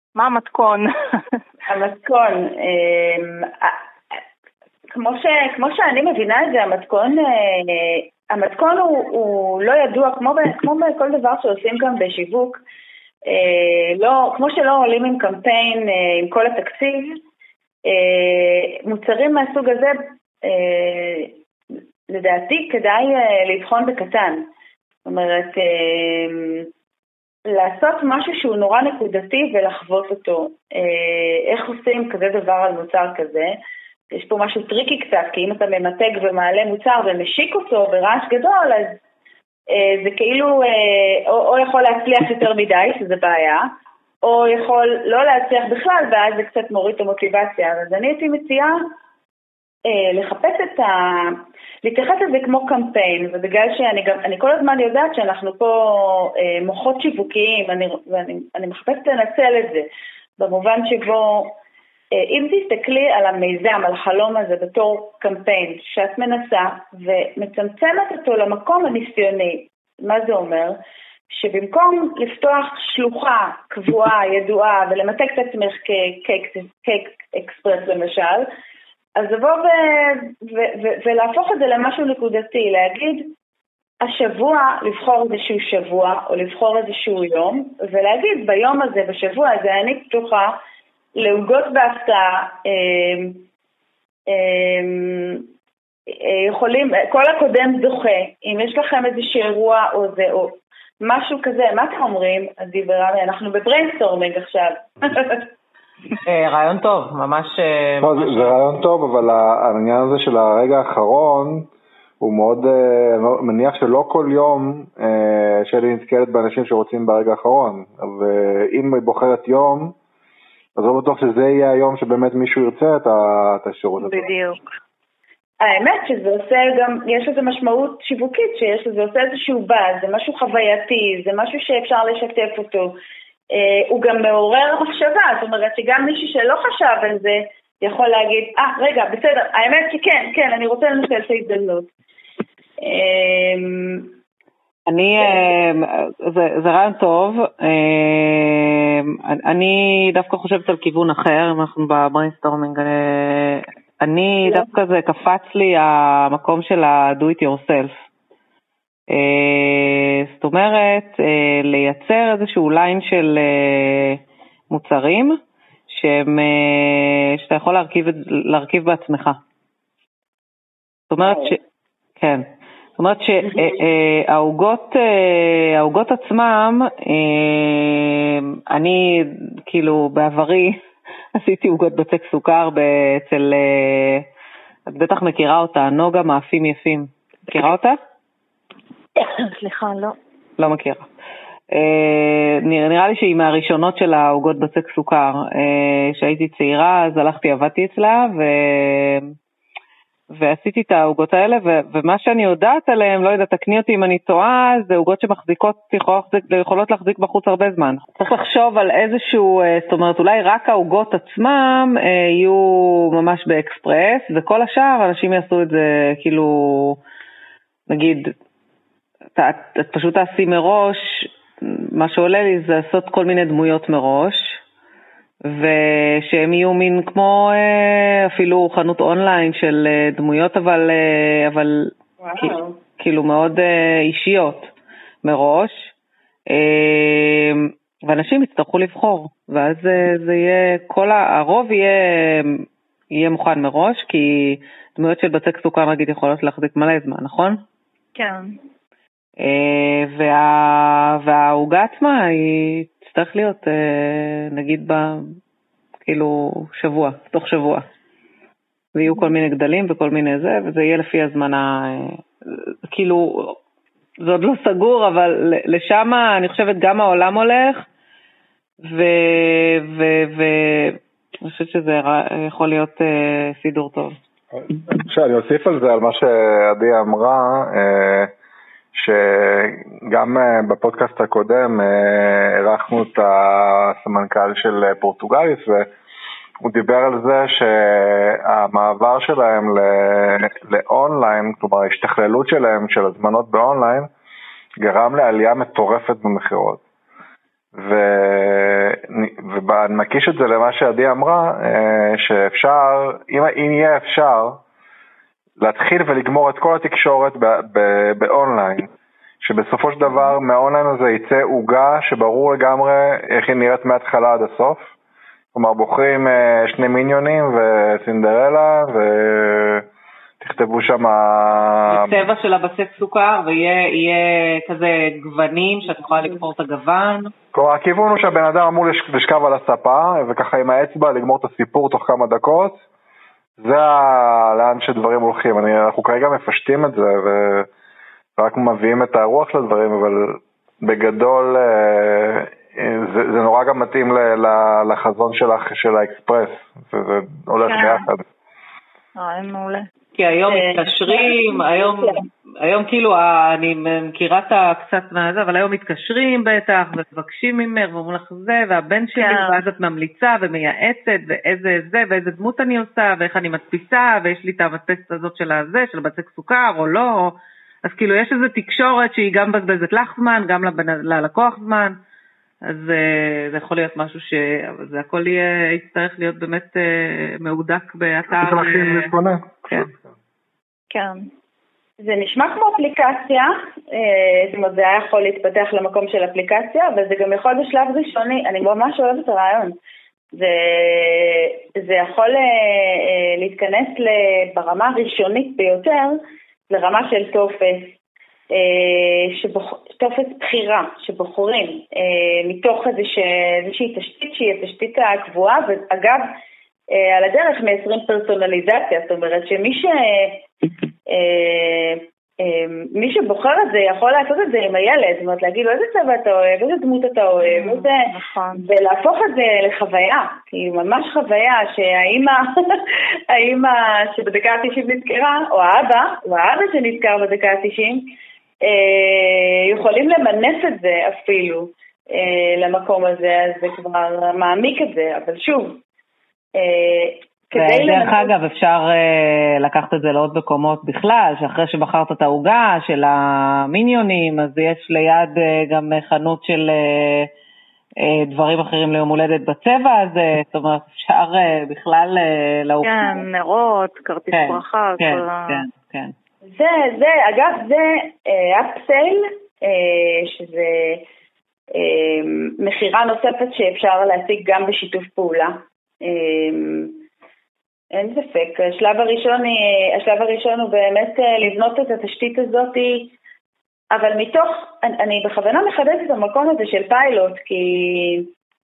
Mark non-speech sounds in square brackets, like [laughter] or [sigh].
מה המתכון? המתכון, אמ, כמו, ש, כמו שאני מבינה את זה, המתכון, אה, המתכון הוא, הוא לא ידוע, כמו, כמו בכל דבר שעושים גם בשיווק, אה, לא, כמו שלא עולים עם קמפיין אה, עם כל התקציב, מוצרים מהסוג הזה, לדעתי כדאי לבחון בקטן. זאת אומרת, לעשות משהו שהוא נורא נקודתי ולחוות אותו. איך עושים כזה דבר על מוצר כזה? יש פה משהו טריקי קצת, כי אם אתה ממתג ומעלה מוצר ומשיק אותו ברעש גדול, אז אה, זה כאילו, אה, או, או יכול להצליח יותר מדי, שזה בעיה, או יכול לא להצליח בכלל, ואז זה קצת מוריד את המוטיבציה. אז אני הייתי מציעה אה, לחפש את ה... להתייחס לזה כמו קמפיין, ובגלל שאני גם, אני כל הזמן יודעת שאנחנו פה אה, מוחות שיווקיים, אני, ואני אני מחפשת לנצל את זה, במובן שבו אם תסתכלי על המיזם, על החלום הזה בתור קמפיין שאת מנסה ומצמצמת אותו למקום הניסיוני, מה זה אומר? שבמקום לפתוח שלוחה קבועה, ידועה, ולמתג את עצמך כקייק אקספרס למשל, אז לבוא ולהפוך את זה למשהו נקודתי, להגיד, השבוע לבחור איזשהו שבוע או לבחור איזשהו יום, ולהגיד ביום הזה, בשבוע הזה, אני פתוחה לעוגות בהפתעה, אמ, אמ, יכולים, כל הקודם זוכה, אם יש לכם איזשהו אירוע או זה, או משהו כזה, מה אתם אומרים, עדי ורמי? אנחנו בבריינסטורמינג עכשיו. אה, רעיון טוב, ממש... אה, זה רעיון טוב, אבל העניין הזה של הרגע האחרון, הוא מאוד, אה, לא, מניח שלא כל יום שלי נתקלת באנשים שרוצים ברגע האחרון, ואם היא בוחרת יום, אז לא בטוח שזה יהיה היום שבאמת מישהו ירצה את השירות הזה. בדיוק. האמת שזה עושה גם, יש לזה משמעות שיווקית, שיש לזה עושה איזשהו באז, זה משהו חווייתי, זה משהו שאפשר לשתף אותו. אה, הוא גם מעורר מחשבה, זאת אומרת שגם מישהו שלא חשב על זה, יכול להגיד, אה, ah, רגע, בסדר, האמת שכן, כן, אני רוצה לנצל את ההזדמנות. אמ, אני, אמ, זה, זה רעיון טוב, אמ, אני דווקא חושבת על כיוון אחר, אם אנחנו בבריינסטורמינג, אה, אני לא. דווקא זה קפץ לי המקום של ה-do it yourself. אה, זאת אומרת, אה, לייצר איזשהו ליין של מוצרים שהם, שאתה יכול להרכיב, להרכיב בעצמך. זאת אומרת ש... כן. זאת אומרת שהעוגות אה, עצמם, אה, אני כאילו בעברי [laughs] עשיתי עוגות בצק סוכר אצל, אה, את בטח מכירה אותה, נוגה מאפים יפים. מכירה אותה? סליחה, לא. לא מכירה. נראה לי שהיא מהראשונות של העוגות בצק סוכר. כשהייתי צעירה אז הלכתי, עבדתי אצלה, ו... ועשיתי את העוגות האלה, ו- ומה שאני יודעת עליהן, לא יודעת, תקני אותי אם אני טועה, זה עוגות שמחזיקות, יכולות להחזיק, בחוץ הרבה זמן. צריך לחשוב על איזשהו, אה, זאת אומרת, אולי רק העוגות עצמם אה, יהיו ממש באקספרס, וכל השאר אנשים יעשו את זה כאילו, נגיד, את פשוט תעשי מראש, מה שעולה לי זה לעשות כל מיני דמויות מראש. ושהם יהיו מין כמו אה, אפילו חנות אונליין של אה, דמויות, אבל, אה, אבל כאילו, כאילו מאוד אישיות מראש. ואנשים יצטרכו לבחור, ואז זה יהיה, כל הרוב יהיה, יהיה מוכן מראש, כי דמויות של בצק סוכר נגיד יכולות להחזיק מלא זמן, נכון? כן. וה, והעוגה עצמה היא תצטרך להיות נגיד ב... כאילו שבוע, תוך שבוע. ויהיו כל מיני גדלים וכל מיני זה, וזה יהיה לפי הזמנה, אה, כאילו, זה עוד לא סגור, אבל לשם אני חושבת גם העולם הולך, ואני חושבת שזה יכול להיות אה, סידור טוב. אני אוסיף על זה, על מה שעדי אמרה, אה, שגם אה, בפודקאסט הקודם אה, אירחנו את הסמנכ"ל של אה, פורטוגליס והוא דיבר על זה שהמעבר שלהם לאונליין, כלומר ההשתכללות שלהם של הזמנות באונליין, גרם לעלייה מטורפת במכירות. ואני מקיש את זה למה שעדי אמרה, שאפשר, אם יהיה אפשר, להתחיל ולגמור את כל התקשורת באונליין, שבסופו של דבר מהאונליין הזה יצא עוגה שברור לגמרי איך היא נראית מההתחלה עד הסוף. כלומר בוחרים אה, שני מיניונים וסינדרלה ותכתבו שם... צבע של הבצק סוכר ויהיה כזה גוונים שאת יכולה לבחור את הגוון. כלומר הכיוון הוא שהבן אדם אמור לשכב על הספה וככה עם האצבע לגמור את הסיפור תוך כמה דקות. זה לאן שדברים הולכים. אני, אנחנו כרגע מפשטים את זה ורק מביאים את הרוח של הדברים, אבל בגדול אה, זה, זה נורא גם מתאים לחזון של, של האקספרס, וזה הולך כן. ביחד. אה, מעולה. כי היום אה, מתקשרים, היום, היום כאילו, אני מכירה את הקצת מהזה, אבל היום מתקשרים בטח, ומבקשים ממך, ואומרים לך זה, והבן שלי, כן. ואז את ממליצה ומייעצת, ואיזה זה, ואיזה דמות אני עושה, ואיך אני מדפיסה, ויש לי את המדפסת הזאת של הזה, של בצק סוכר, או לא, אז כאילו יש איזו תקשורת שהיא גם מבזבזת לך זמן, גם ללקוח זמן. אז uh, זה יכול להיות משהו ש... זה הכל יהיה, יצטרך להיות באמת uh, מהודק באתר. Uh, כן. כן. זה נשמע כמו אפליקציה, זאת אומרת זה היה יכול להתפתח למקום של אפליקציה, אבל זה גם יכול בשלב ראשוני, אני ממש אוהבת את הרעיון. זה, זה יכול להתכנס ברמה הראשונית ביותר לרמה של טופס, אה, שבוח... טופס בחירה שבוחרים אה, מתוך איזוש... איזושהי תשתית שהיא התשתית הקבועה, ואגב, אה, על הדרך מייצרים פרסונליזציה, זאת אומרת שמי ש... מי שבוחר את זה יכול לעשות את זה עם הילד, זאת אומרת להגיד לו איזה צבע אתה אוהב, איזה דמות אתה אוהב, mm, איזה... נכון. ולהפוך את זה לחוויה, כאילו ממש חוויה שהאימא, [laughs] האימא שבדקה ה-90 נזכרה, או האבא, או האבא שנזכר בדקה ה-90, אה, יכולים למנף את זה אפילו אה, למקום הזה, אז זה כבר מעמיק את זה, אבל שוב, אה, דרך אגב, אפשר uh, לקחת את זה לעוד מקומות בכלל, שאחרי שבחרת את העוגה של המיניונים, אז יש ליד uh, גם חנות של uh, uh, דברים אחרים ליום הולדת בצבע הזה, זאת אומרת, אפשר uh, בכלל uh, לעוף. כן, נרות, כרטיס כן, ברכה. כן, כל... כן, כן. זה, זה, אגב, זה אפסייל, שזה uh, מכירה נוספת שאפשר להשיג גם בשיתוף פעולה. אין ספק. השלב הראשון, השלב הראשון הוא באמת אה, לבנות את התשתית הזאת, אבל מתוך, אני, אני בכוונה מחדדת את המקום הזה של פיילוט, כי,